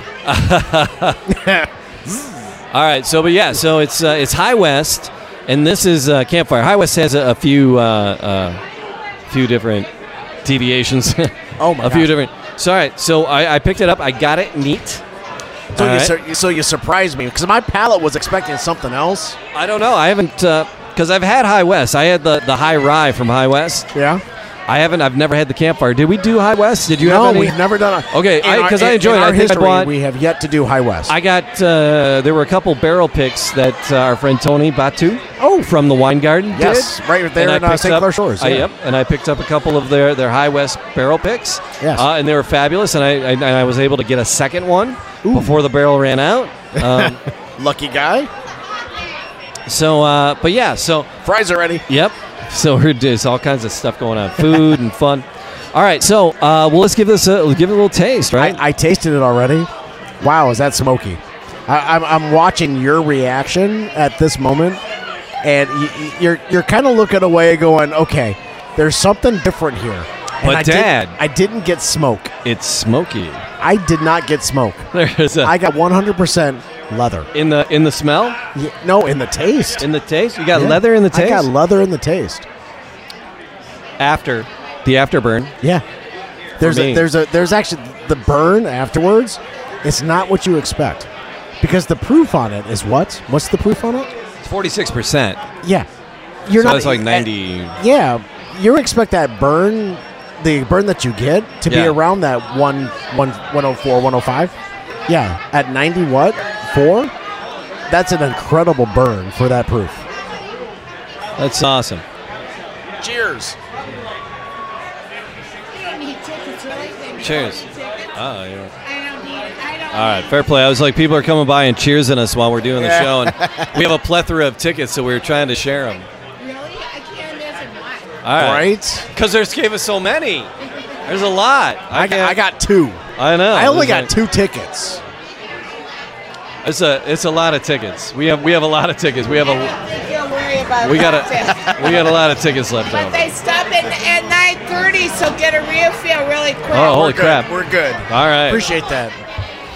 All right, so but yeah, so it's uh, it's High West, and this is uh, Campfire. High West has a, a few uh, uh, few different deviations. Oh my a few gosh. different. So all right, so I, I picked it up. I got it neat. So, All you, right. sur- so you surprised me because my palate was expecting something else. I don't know. I haven't because I've had High West. I had the the High Rye from High West. Yeah. I haven't. I've never had the Campfire. Did we do High West? Did you no, have any? we've never done it. Okay, I- 'cause I enjoy in it. I Our think I'd history, want- we have yet to do High West. I got uh, there were a couple barrel picks that uh, our friend Tony Batu Oh. from the Wine Garden did. Yes, right there And I in, uh, picked St. up- Clair Shores, I- yeah. Yep, and I picked up a couple of their their High West barrel picks. Yes. uh, and they were fabulous, and I, I and I was able to get a second one before the barrel ran out. Um, Lucky guy. so, uh, but yeah, so Fries are ready. Yep. So we're there's all kinds of stuff going on, food and fun. All right, so uh, well, let's give this a give it a little taste, right? I, I tasted it already. Wow, is that smoky? I, I'm, I'm watching your reaction at this moment, and y- y- you're you're kind of looking away, going, "Okay, there's something different here." And But I did- Dad- I didn't get smoke. it's smoky. I did not get smoke. There's a I got 100% leather. in the in the smell, Y- No, in the taste. in the taste. You got Yeah. leather in the I taste got leather in the taste. after the afterburn. Yeah. There's me. a, there's a there's actually the burn afterwards. It's not what you expect because the proof on it is what? What's the proof on it? It's forty six percent. Yeah. You're So not it's like 90. yeah. You expect that burn the burn that you get to Yeah. be around that 1 1 104 105. Yeah, at 90 what? 4? That's an incredible burn for that proof. That's awesome. Cheers. Cheers. Oh, yeah. All right, fair play. I was like, people are coming by and cheersing us while we're doing the show, and we have a plethora of tickets, so we were trying to share them. Really? I can't imagine why. All right, Right? because there's gave us so many. There's a lot. I, I got, I got two. I know. I only There's got like- two tickets. It's a it's a lot of tickets. We have we have a lot of tickets. We have a I don't think you'll worry about we got contest. a we got a lot of tickets left But over. they stop at, at 9.30, so get a real feel really quick. Oh, holy crap! We're good. All right, Appreciate that.